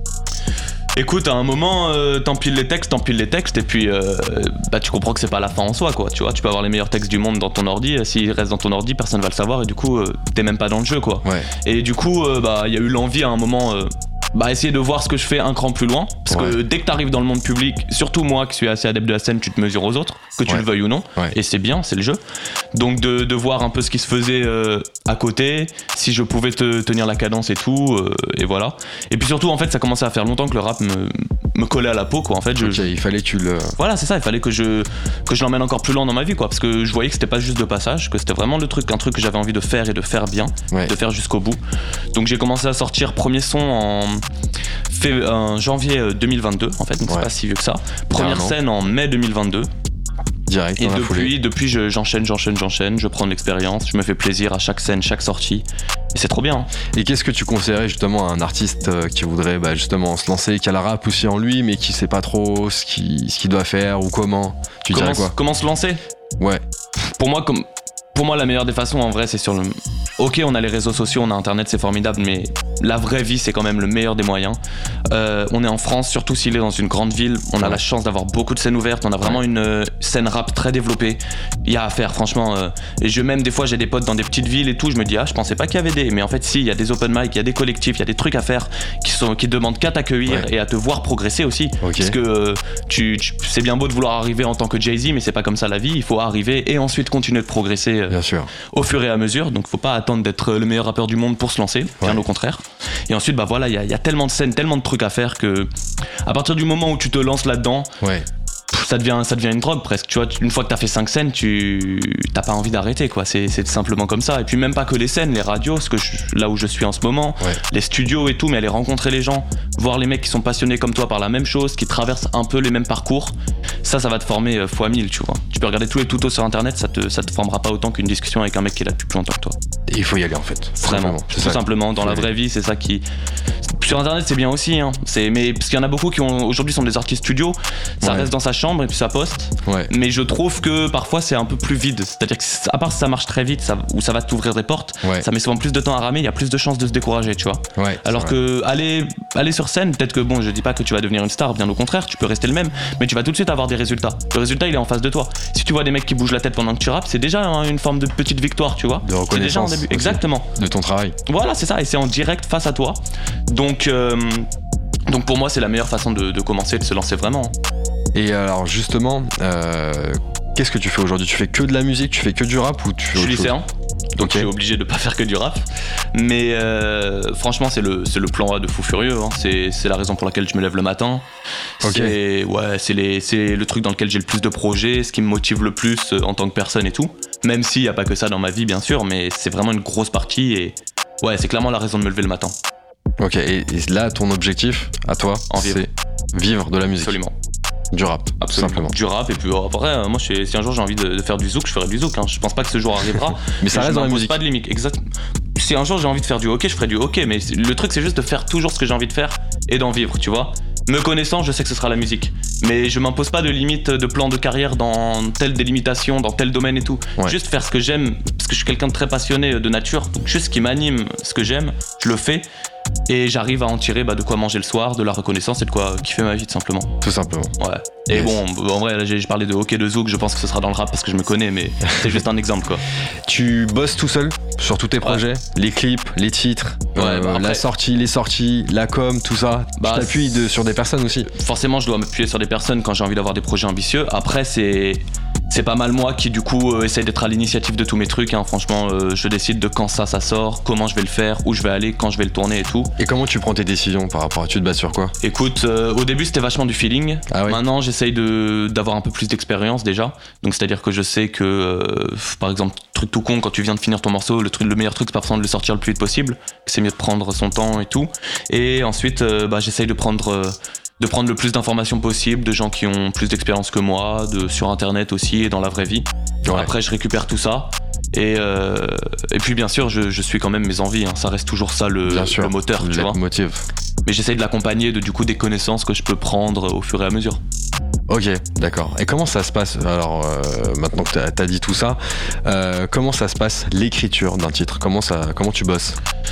Écoute, à un moment, euh, t'empiles les textes, t'empiles les textes, et puis euh, bah, tu comprends que c'est pas la fin en soi, quoi. Tu vois, tu peux avoir les meilleurs textes du monde dans ton ordi, et s'ils restent dans ton ordi, personne va le savoir, et du coup, euh, t'es même pas dans le jeu, quoi. Ouais. Et du coup, euh, bah, il y a eu l'envie à un moment, euh, bah, essayer de voir ce que je fais un cran plus loin. Parce que dès que t'arrives dans le monde public, surtout moi qui suis assez adepte de la scène, tu te mesures aux autres, que tu Ouais. le veuilles ou non. Ouais. Et c'est bien, c'est le jeu. Donc de, de voir un peu ce qui se faisait euh, à côté, si je pouvais te tenir la cadence et tout, euh, et voilà. Et puis surtout, en fait, ça commençait à faire longtemps que le rap me, me coller à la peau quoi. En fait, je, il fallait que tu le. voilà, c'est ça. Il fallait que je que je l'emmène encore plus loin dans ma vie quoi, parce que je voyais que c'était pas juste de passage, que c'était vraiment le truc, un truc que j'avais envie de faire et de faire bien, Ouais. de faire jusqu'au bout. Donc j'ai commencé à sortir premier son en, janvier euh, 2022 en fait, donc Ouais. c'est pas si vieux que ça. Première scène en mai 2022. Direct Et depuis, depuis je- j'enchaîne, j'enchaîne, j'enchaîne, je prends de l'expérience, je me fais plaisir à chaque scène, chaque sortie. Et c'est trop bien. hein. Et qu'est-ce que tu conseillerais justement à un artiste euh, qui voudrait bah, justement se lancer, qui a la rap aussi en lui, mais qui sait pas trop ce qu'il ce qu'il doit faire ou comment? Tu comment, dirais quoi comment se lancer? Ouais, pour moi, comme, pour moi, la meilleure des façons, en vrai, c'est sur le. Ok, on a les réseaux sociaux, on a Internet, c'est formidable, mais la vraie vie, c'est quand même le meilleur des moyens. Euh, on est en France, surtout s'il est dans une grande ville. On a la chance d'avoir beaucoup de scènes ouvertes. On a vraiment une euh, scène rap très développée. Il y a à faire, franchement. euh, et je même des fois, j'ai des potes dans des petites villes et tout. Je me dis ah, je pensais pas qu'il y avait des. Mais en fait, si, il y a des open mic, il y a des collectifs, il y a des trucs à faire qui sont qui demandent qu'à t'accueillir Ouais. et à te voir progresser aussi. Ok. Parce que tu, tu- c'est bien beau de vouloir arriver en tant que Jay Z, mais c'est pas comme ça la vie. Il faut arriver et ensuite continuer de progresser. bien sûr. au fur et à mesure. Donc faut pas attendre d'être le meilleur rappeur du monde pour se lancer, bien Ouais. au contraire. Et ensuite, bah voilà, il y, a- tellement de scènes, tellement de trucs à faire que à partir du moment où tu te lances là-dedans. Ça devient, ça devient une drogue presque. Tu vois, une fois que t'as fait 5 scènes, tu t'as pas envie d'arrêter quoi. C'est simplement comme ça. Et puis même pas que les scènes, les radios, ce que je- là où je suis en ce moment, Ouais. les studios et tout, mais aller rencontrer les gens, voir les mecs qui sont passionnés comme toi par la même chose, qui traversent un peu les mêmes parcours, ça, ça va te former euh, fois 1000, tu vois. Tu peux regarder tous les tutos sur internet, ça te, ça te formera pas autant qu'une discussion avec un mec qui est là depuis plus longtemps que toi. Et il faut y aller en fait. Vraiment, tout simplement. Dans la vraie vie, c'est ça qui. Sur internet, c'est bien aussi, hein. C'est mais parce qu'il y en a beaucoup qui ont aujourd'hui sont des artistes studio. Ça Ouais. reste dans sa chambre et puis ça poste. Ouais. Mais je trouve que parfois c'est un peu plus vide. C'est-à-dire que c- à part si ça marche très vite, ça, ou ça va t'ouvrir des portes, Ouais. ça met souvent plus de temps à ramer. Il y a plus de chances de se décourager, tu vois. Alors c'est que aller, aller sur scène, peut-être que bon, je dis pas que tu vas devenir une star, bien au contraire, tu peux rester le même, mais tu vas tout de suite avoir des résultats. Le résultat, il est en face de toi. Si tu vois des mecs qui bougent la tête pendant que tu rappes, c'est déjà hein, une forme de petite victoire, tu vois. De C'est déjà reconnaissance début. Exactement. de ton travail. Voilà, c'est ça, et c'est en direct face à toi. Donc, euh, donc pour moi, c'est la meilleure façon de, de commencer, de se lancer vraiment. Et alors justement, euh, qu'est-ce que tu fais aujourd'hui? Tu fais que de la musique Tu fais que du rap ou tu fais Je suis lycéen, donc je suis obligé de pas faire que du rap. Mais euh, franchement, c'est le, le plan A de fou furieux. hein. C'est, la raison pour laquelle je me lève le matin. Ok. C'est, ouais, le truc dans lequel j'ai le plus de projets, ce qui me motive le plus en tant que personne et tout. Même s'il n'y a pas que ça dans ma vie, bien sûr, mais c'est vraiment une grosse partie et ouais, c'est clairement la raison de me lever le matin. Ok, et, et là, ton objectif à toi, c'est vivre de la musique, Absolument. du rap, Absolument. simplement. Du rap et puis oh, après, euh, moi, je- si un jour j'ai envie de, de faire du zouk, je ferai du zouk. Hein. Je pense pas que ce jour arrivera. Mais ça reste dans la musique. pas de limite. Exact. Si un jour j'ai envie de faire du hockey, je ferai du hockey. Mais le truc, c'est juste de faire toujours ce que j'ai envie de faire et d'en vivre, tu vois. Me connaissant, je sais que ce sera la musique. Mais je m'impose pas de limite de plan de carrière dans telle délimitation, dans tel domaine et tout. Ouais. Juste faire ce que j'aime, parce que je suis quelqu'un de très passionné de nature. Donc juste ce qui m'anime, ce que j'aime, je le fais. Et j'arrive à en tirer bah, de quoi manger le soir, de la reconnaissance et de quoi kiffer ma vie, tout simplement. Tout simplement. Ouais. Et Yes. bon, en vrai, là, j'ai parlé de hockey de zouk, je pense que ce sera dans le rap parce que je me connais, mais c'est juste un exemple, quoi. Tu bosses tout seul sur tous tes projets, les clips, les titres, Ouais, euh, bah après- la sortie, les sorties, la com, tout ça. Bah, tu t'appuies de- sur des personnes aussi. Forcément, je dois m'appuyer sur des personnes quand j'ai envie d'avoir des projets ambitieux. Après, c'est. C'est pas mal moi qui du coup euh, essaye d'être à l'initiative de tous mes trucs. hein. Franchement, euh, je décide de quand ça, ça sort, comment je vais le faire, où je vais aller, quand je vais le tourner et tout. Et comment tu prends tes décisions par rapport à tu te bases sur quoi? Écoute, euh, au début c'était vachement du feeling. Ah. Maintenant j'essaye de d'avoir un peu plus d'expérience déjà. Donc c'est à dire que je sais que euh, par exemple truc tout con quand tu viens de finir ton morceau, le truc le meilleur truc c'est pas forcément de le sortir le plus vite possible. C'est mieux de prendre son temps et tout. Et ensuite bah, j'essaye de prendre euh, de prendre le plus d'informations possible de gens qui ont plus d'expérience que moi, de sur internet aussi et dans la vraie vie. Ouais. Après je récupère tout ça. Et, euh, et puis bien sûr je, je suis quand même mes envies, hein. ça reste toujours ça le, Bien sûr. le moteur, tu vois. motive. Mais j'essaye de l'accompagner de du coup des connaissances que je peux prendre au fur et à mesure. Ok, d'accord. Et comment ça se passe Alors, euh, maintenant que t'as as dit tout ça, euh, comment ça se passe l'écriture d'un titre? Comment ça, comment tu bosses?